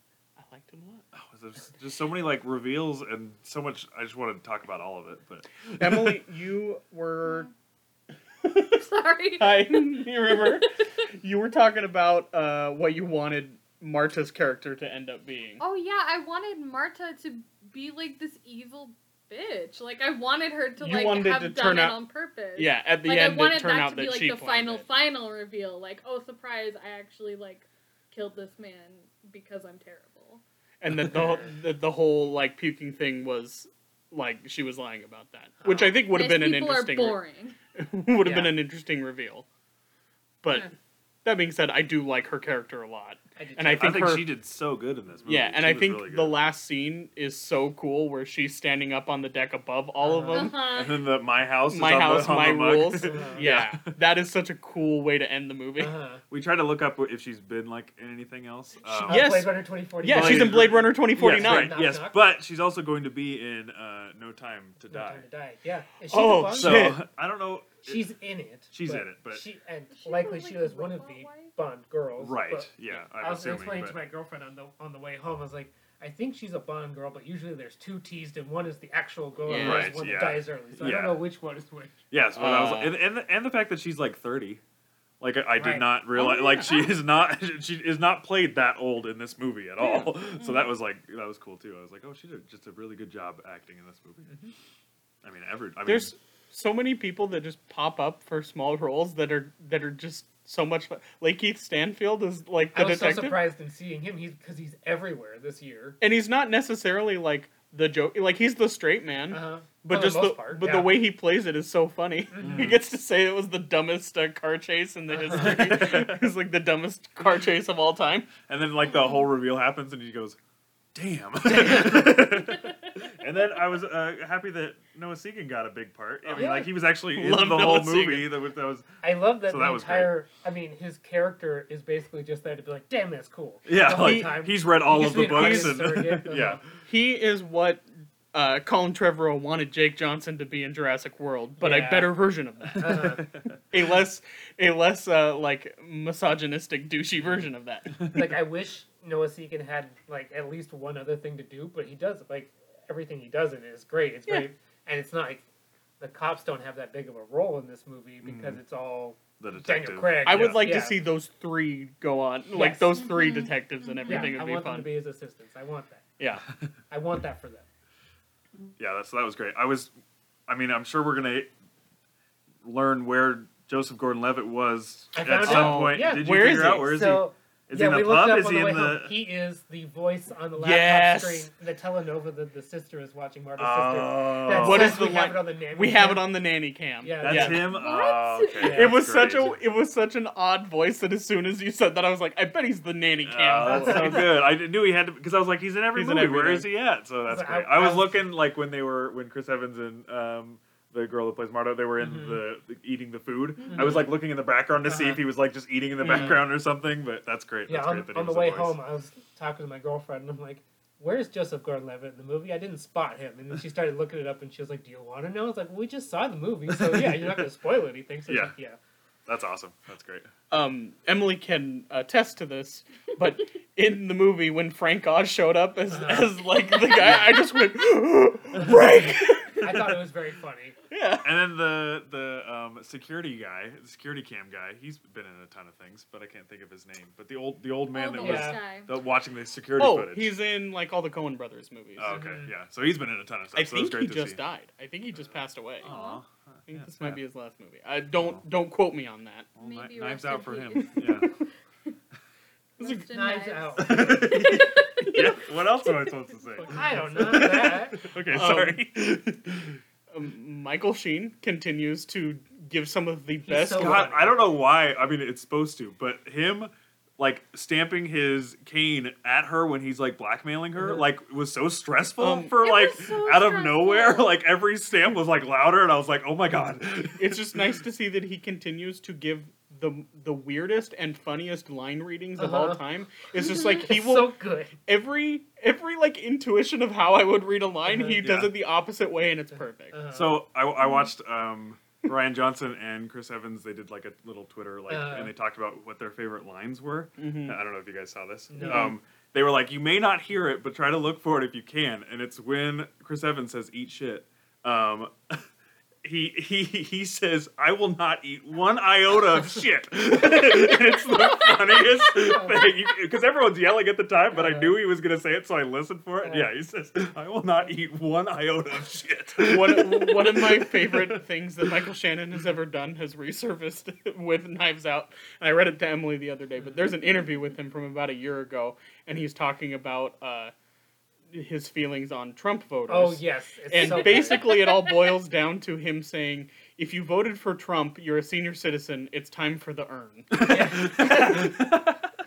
I liked him a Oh, there's just so many like reveals and so much. I just want to talk about all of it, but lot. Emily, you were Sorry. I remember you were talking about uh, what you wanted Marta's character to end up being. Oh yeah, I wanted Marta to be like this evil bitch. Like I wanted her to You like wanted have to done turn it out- on purpose. Yeah, at the like I end wanted it turned that out to be that like she the planned final it. final reveal. Like oh surprise, I actually like killed this man because I'm terrible. and that the that the whole like puking thing was like she was lying about that, which I think would have Nice been an Oh. people interesting are re- boring. would have been Yeah. an interesting reveal. But Yeah. that being said, I do like her character a lot. I did and I too. I think, think her- she did so good in this movie. Yeah, and Mm, She I was think really the good. last scene is so cool where she's standing up on the deck above all of Uh-huh. them. and Uh-huh. then the my house, is my on the- house, on the my mug. rules. Uh-huh. yeah, that is such a cool way to end the movie. Uh-huh. We tried to look up if she's been like in anything else. Um, Uh, Yes. Blade Runner 2049. Yeah, she's in Blade Runner 2049. Yes, right, Knock, yes, knock. but she's also going to be in uh, No Time to No Die. Time to die. Yeah. Is she Oh, the Bond? to So Die. I don't know. She's in it. She's in it, but- she and Is she likely not, she like, was a one of robot the wife? Bond girls. right? but- yeah, I I'm was assuming. explaining but- to my girlfriend on the on the way home. I was like, I think she's a Bond girl, but usually there's two teased, and one is the actual girl, and Yeah. there's Right, one yeah. that dies early. So I Yeah. don't know which one is which. yeah, so I Oh. was, Uh, and, and and the fact that she's like 30. Like I, I did Right. Oh, not realize. yeah. Like she is not. She is not played that old in this movie at all. So that was like that was cool too. I was like, oh, she did just a really good job acting in this movie. Mm-hmm. I mean, every. I mean, There's so many people that just pop up for small roles that are that are just so much fun. Like Keith Stanfield is like the I was so detective, surprised in seeing him. He's because he's everywhere this year. and he's not necessarily like the joke. Like he's the straight man, Uh-huh. Mm-hmm. but For just the, the, most part, but yeah. Mm-hmm. the way he plays it is so funny. he gets to say it was the dumbest uh, car chase in the Uh-huh. history. it's like the dumbest car chase of all time. And then Oh. like the whole reveal happens, and he goes, "Damn." and then I was uh, happy that Noah Segan got a big part. I mean, Yeah. like he was actually in Love the whole Noah movie. That was, that was I love that So the that was great. entire. I mean, his character is basically just there to be like, "Damn, that's cool." yeah. The whole like, time. he's read all He's of the been books, artist and surrogate, yeah, uh-huh. He is what uh, Colin Trevorrow wanted Jake Johnson to be in Jurassic World, but Yeah. a better version of that, Uh, a less a less uh, like misogynistic douchey version of that. like I wish Noah Segan had like at least one other thing to do, but he does like everything he does in it is great. It's Yeah. great, and it's not like the cops don't have that big of a role in this movie because Mm. it's all The Daniel detective. Craig. I would Yeah. like Yeah. to see those three go on, like Yes. Mm-hmm. those three Mhm. detectives and yeah, everything I would be want them fun. to be his assistants. I want that. yeah, I want that for them. Yeah, that's that was great. I was, I mean, I'm sure we're gonna learn where Joseph Gordon-Levitt was I at found some out. point. Yeah. Did you Where is figure he? out where is so, he? Is yeah, he we in the looked pub? up Is on he the way in home. the? He is the voice on the laptop Yes. screen, the telenova that the sister is watching. Marta's sister. Oh, That What says is the we have line- it on the name? we have it on the nanny cam. Yeah, that's yeah. him. What? Oh, okay. Yeah. It was That's such great. a it was such an odd voice that as soon as you said that I was like I bet he's the nanny cam. Oh, that's so good. I knew he had to because I was like, he's in every He's in movie. Where everything. is he at? So that's But I- great. I, I was was- looking like when they were when Chris Evans and um, the girl that plays Marta, they were in Mm-hmm. Mhm. the, the- eating the food. I was like looking in the background to see Mm-hmm. Uh-huh. if he was like just eating in the Mhm. background or something. But that's great. Yeah, that's on, great that he on the was way voice. home, I was talking to my girlfriend, and I'm like, "Where's Joseph Gordon-Levitt in the movie? I didn't spot him." And then she started looking it up, and she was like, "Do you want to know?" I was like, well, "We just saw the movie, so yeah, you're not going to spoil anything." So Yeah. yeah, yeah. That's awesome. That's great. um, Emily can attest to this, but in the movie when Frank Oz showed up as, Uh-huh. as like the guy, I just went Frank. I thought it was very funny. yeah, And then the the um, security guy, the security cam guy, he's been in a ton of things, but I can't think of his name. But the old the old man Oh, that the was yeah. guy. the, watching the security oh, footage. he's in like all the Cohen Brothers movies. Oh, okay, Mhm. yeah. So he's been in a ton of stuff. I so it was think he great to just see. died. I think he just passed away. Aw. I think Yeah, Oh. this might sad. be his last movie. I don't don't quote me on that. Well, Maybe kni- knives rest in out for him. peace. Yeah. This is Rest in Knives Knives. Out. yeah. What else am I supposed to say? I don't know that. Okay, Um, sorry. Um, Michael Sheen continues to give some of the best. so- God, I don't know why. I mean, it's supposed to, but him like stamping his cane at her when he's like blackmailing her Mhm. like was so stressful Uh-huh. Um, for It like was so out of nowhere stressful. like every stamp was like louder and i was like oh my god it's just nice to see that he continues to give the the weirdest and funniest line readings of all Uh-huh. time. It's just like he It's will so good. every every like intuition of how I would read a line, he Uh-huh. does Yeah. it the opposite way, and it's perfect. Uh-huh. So I, I watched um, Ryan Johnson and Chris Evans. They did like a little Twitter like, Uh. and they talked about what their favorite lines were. Mhm. I don't know if you guys saw this. No. Um, they were like, "You may not hear it, but try to look for it if you can." And it's when Chris Evans says, "Eat shit." Um, he he he says, "I will not eat one iota of shit." it's the funniest thing because everyone's yelling at the time, but I knew he was gonna say it, so I listened for it. And Uh. yeah, he says, "I will not eat one iota of shit." one, one of my favorite things that Michael Shannon has ever done has resurfaced with Knives Out. And I read it to Emily the other day, but there's an interview with him from about a year ago, and he's talking about uh, his feelings on Trump voters. oh yes, it's And so good. basically, it all boils down to him saying, if you voted for Trump, you're a senior citizen, it's time for the urn. Yeah.